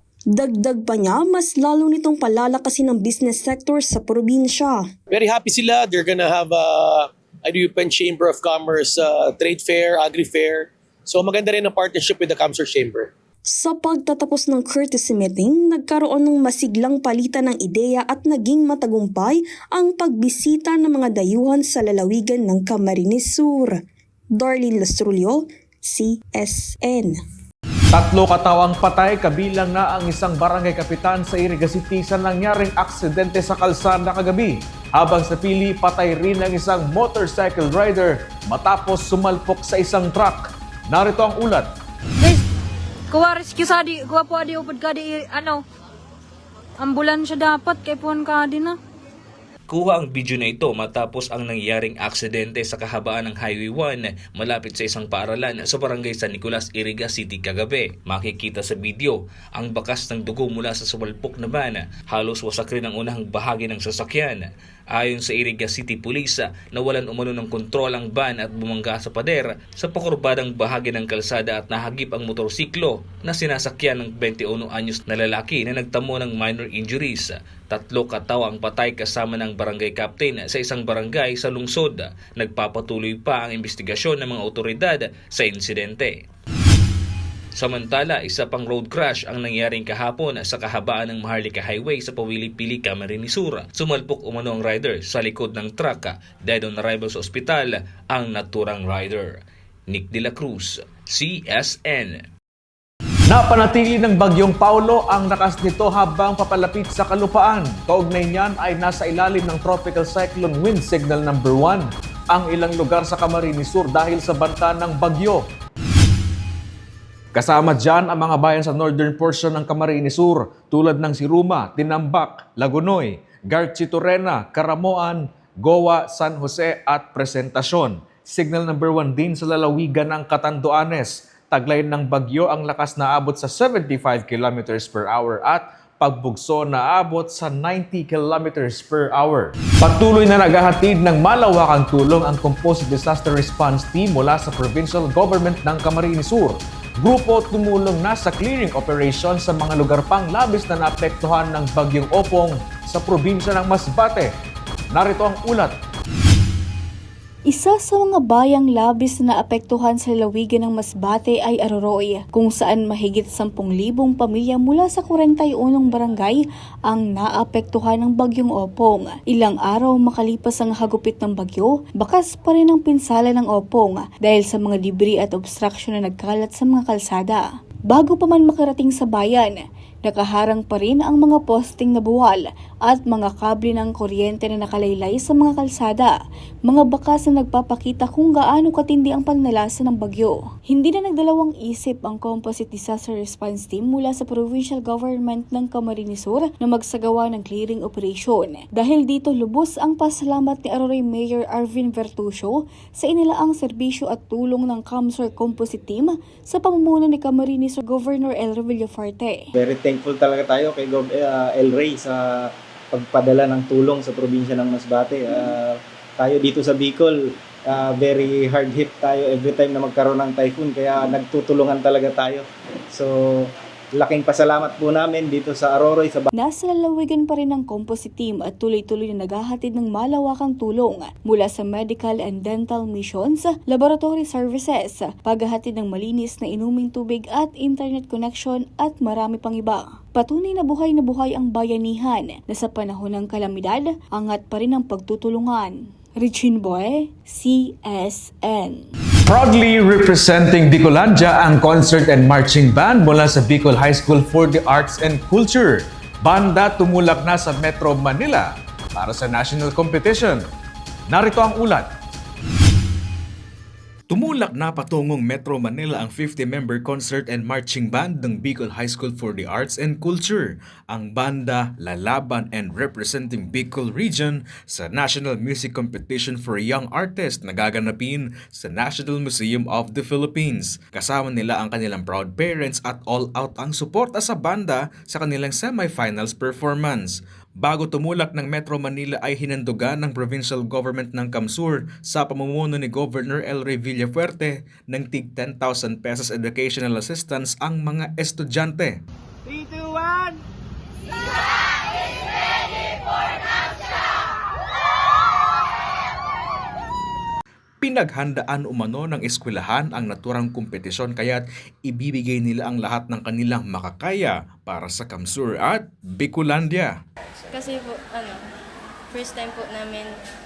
Dagdag pa niya, mas lalo nitong palalakasin ang business sector sa probinsya. Very happy sila. They're gonna have a, a European Chamber of Commerce uh, trade fair, agri fair. So maganda rin ang partnership with the Kamsur Chamber. Sa pagtatapos ng courtesy meeting, nagkaroon ng masiglang palitan ng ideya at naging matagumpay ang pagbisita ng mga dayuhan sa lalawigan ng Camarines Sur. Darlene Lastrulio, CSN. Tatlo katawang patay kabilang na ang isang barangay kapitan sa Iriga City sa nangyaring aksidente sa kalsada kagabi. Habang sa pili, patay rin ang isang motorcycle rider matapos sumalpok sa isang truck. Narito ang ulat. Guys, kuha rescue sa di, kuha po adi upod ka di, ano, ambulansya dapat, kay puan ka di na. Kuha ang video na ito matapos ang nangyaring aksidente sa kahabaan ng Highway 1 malapit sa isang paaralan sa barangay San Nicolas, Iriga City kagabi. Makikita sa video ang bakas ng dugo mula sa sumalpok na van. Halos wasak rin ang unahang bahagi ng sasakyan. Ayon sa Iriga City Police, nawalan umano ng kontrol ang van at bumangga sa pader sa pakurbadang bahagi ng kalsada at nahagip ang motorsiklo na sinasakyan ng 21 anyos na lalaki na nagtamo ng minor injuries. Tatlo katawa ang patay kasama ng barangay captain sa isang barangay sa lungsod. Nagpapatuloy pa ang investigasyon ng mga otoridad sa insidente. Samantala, isa pang road crash ang nangyaring kahapon sa kahabaan ng Maharlika Highway sa Pawili-Pili, Camarines Sur. Sumalpok umano ang rider sa likod ng truck. Dead on arrival sa ospital ang naturang rider. Nick De La Cruz, CSN. Napanatili ng bagyong Paulo ang lakas nito habang papalapit sa kalupaan. Kaugnay niyan ay nasa ilalim ng Tropical Cyclone Wind Signal number 1 ang ilang lugar sa Camarines Sur dahil sa banta ng bagyo. Kasama dyan ang mga bayan sa northern portion ng Camarines Sur tulad ng Siruma, Tinambak, Lagunoy, Garchitorena, Caramoan, Goa, San Jose at Presentacion. Signal number 1 din sa lalawigan ng Catanduanes. Taglay ng bagyo ang lakas na abot sa 75 km per hour at pagbugso na abot sa 90 km per hour. Patuloy na naghahatid ng malawakang tulong ang Composite Disaster Response Team mula sa Provincial Government ng Camarines Sur. Grupo tumulong na sa clearing operation sa mga lugar pang labis na naapektuhan ng bagyong Opong sa probinsya ng Masbate. Narito ang ulat Isa sa mga bayang labis na naapektuhan sa lalawigan ng Masbate ay Aroroy, kung saan mahigit 10,000 pamilya mula sa 41 barangay ang naapektuhan ng bagyong Opong. Ilang araw makalipas ang hagupit ng bagyo, bakas pa rin ang pinsala ng Opong dahil sa mga debris at obstruction na nagkalat sa mga kalsada. Bago pa man makarating sa bayan, nakaharang pa rin ang mga posting na buwal at mga kable ng kuryente na nakalaylay sa mga kalsada, mga bakas na nagpapakita kung gaano katindi ang panlasa ng bagyo. Hindi na nagdalawang isip ang Composite Disaster Response Team mula sa provincial government ng Camarines Sur na magsagawa ng clearing operation. Dahil dito lubos ang pasalamat ni Aroray Mayor Arvin Vertusio sa inilaang serbisyo at tulong ng CAMSUR Composite Team sa pamumuno ni Camarines Sur Governor El Villafarte. Very thankful talaga tayo kay Gov. uh, El Rey sa pagpadala ng tulong sa probinsya ng Masbate. Uh, tayo dito sa Bicol, uh, very hard hit tayo every time na magkaroon ng typhoon kaya nagtutulungan talaga tayo. So, laking pasalamat po namin dito sa Aroroy sa Nasa lalawigan pa rin ng composite team at tuloy-tuloy na naghahatid ng malawakang tulong mula sa medical and dental missions, laboratory services, paghahatid ng malinis na inuming tubig at internet connection at marami pang iba. Patunay na buhay na buhay ang bayanihan na sa panahon ng kalamidad, angat pa rin ang pagtutulungan. Richin Boy, CSN. Proudly representing Bicolandia ang concert and marching band mula sa Bicol High School for the Arts and Culture. Banda tumulak na sa Metro Manila para sa national competition. Narito ang ulat. Tumulak na patungong Metro Manila ang 50-member concert and marching band ng Bicol High School for the Arts and Culture. Ang banda lalaban and representing Bicol Region sa National Music Competition for Young Artists na gaganapin sa National Museum of the Philippines. Kasama nila ang kanilang proud parents at all out ang suporta sa banda sa kanilang semifinals performance. Bago tumulak ng Metro Manila ay hinandugan ng provincial government ng Kamsur sa pamumuno ni Governor El Rey Villafuerte ng tig 10,000 pesos educational assistance ang mga estudyante. Pinaghandaan umano ng eskwelahan ang naturang kompetisyon kaya't ibibigay nila ang lahat ng kanilang makakaya para sa Kamsur at Bicolandia. Kasi po, ano, first time po namin